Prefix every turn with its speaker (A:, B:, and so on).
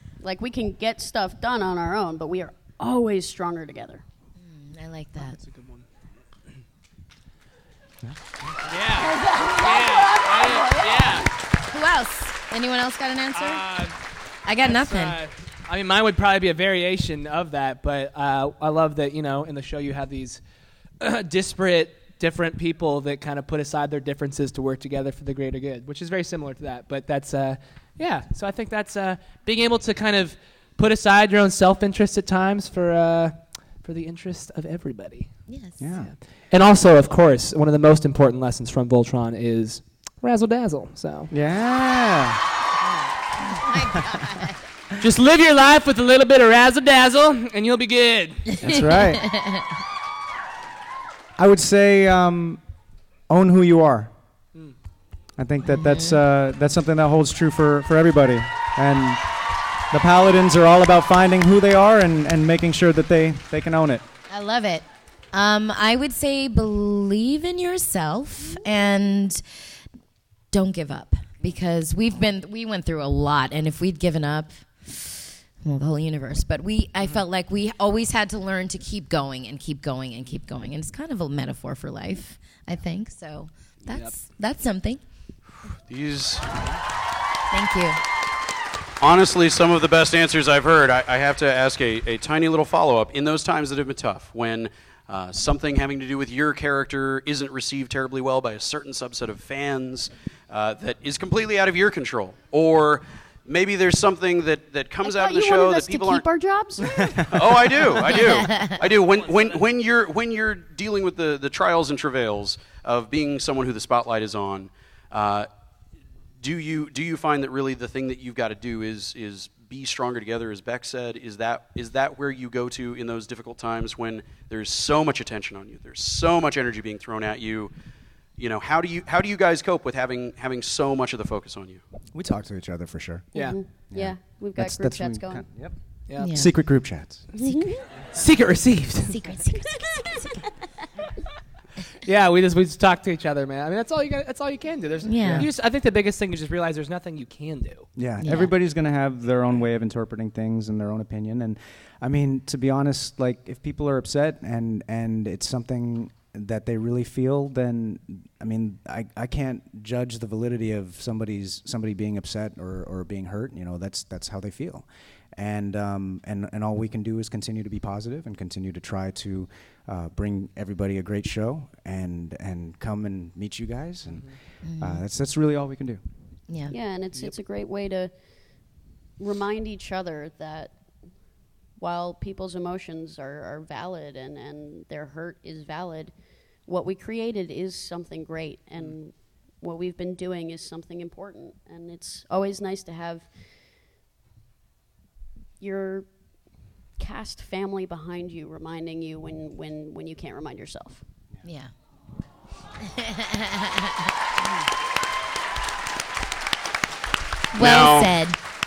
A: Like we can get stuff done on our own, but we are always stronger together.
B: I like that. That's
C: a good one.
B: Who else? Anyone else got an answer?
D: Uh,
C: Uh,
B: I got
C: That's,
B: nothing.
C: uh, I mean, mine would probably be a variation of that, but uh, I love that you know in the show you have these disparate, different people that kind of put aside their differences to work together for the greater good, which is very similar to that. But that's uh, yeah. So I think that's uh, being able to kind of put aside your own self-interest at times for uh, for the interest of everybody.
B: Yes.
E: Yeah.
C: And also, of course, one of the most important lessons from Voltron is razzle dazzle. So
E: Yeah.
C: just live your life with a little bit of razzle dazzle, and you'll be good.
E: That's right. I would say um, own who you are. I think that that's uh, that's something that holds true for, for everybody. And the paladins are all about finding who they are and, and making sure that they, they can own it.
B: I love it. Um, I would say believe in yourself and don't give up because we've been we went through a lot, and if we'd given up, well, the whole universe. But we, I felt like we always had to learn to keep going and keep going and keep going, and it's kind of a metaphor for life, I think. So that's that's something.
D: These
B: Thank you.
D: honestly some of the best answers I've heard. I, I have to ask a, a tiny little follow up. In those times that have been tough, when uh, something having to do with your character isn't received terribly well by a certain subset of fans uh, that is completely out of your control, or maybe there's something that, that comes out of the
A: you
D: show
A: wanted
D: that
A: us to keep
D: people aren't
A: our jobs.
D: oh, I do, I do, I do. When when when you're when you're dealing with the the trials and travails of being someone who the spotlight is on, uh, do you do you find that really the thing that you've got to do is is be stronger together, as Beck said? Is that is that where you go to in those difficult times when there's so much attention on you, there's so much energy being thrown at you? You know, how do you how do you guys cope with having having so much of the focus on you?
E: We talk to each other for sure.
C: Yeah.
A: Mhm. Yeah. we've got
E: That's-
A: group
E: that's
A: chats
E: when
A: going.
E: we
A: yep.
C: Yeah.
E: Secret group chats.
A: Secret.
C: Secret received.
B: Secret, secret, secret, secret.
C: Yeah, we just we just talk to each other, man. I mean, that's all you got. That's all you can do. There's
E: Yeah.
C: You just, I think the biggest thing is just realize there's nothing you can do.
E: Yeah,
C: Yeah.
E: everybody's going to have their own way of interpreting things and their own opinion. And I mean, to be honest, like if people are upset and and it's something that they really feel, then I mean, I, I can't judge the validity of somebody's somebody being upset or, or being hurt. You know, that's that's how they feel. And, um, and and all we can do is continue to be positive and continue to try to uh, bring everybody a great show and and come and meet you guys and uh, that's that's really all we can do.
B: Yeah.
A: Yeah, and it's it's a great way to remind each other that while people's emotions are, are valid and, and their hurt is valid, what we created is something great and what we've been doing is something important. And it's always nice to have your cast family behind you reminding you when, when, when you can't remind yourself.
B: Yeah.
D: Now,
B: well said.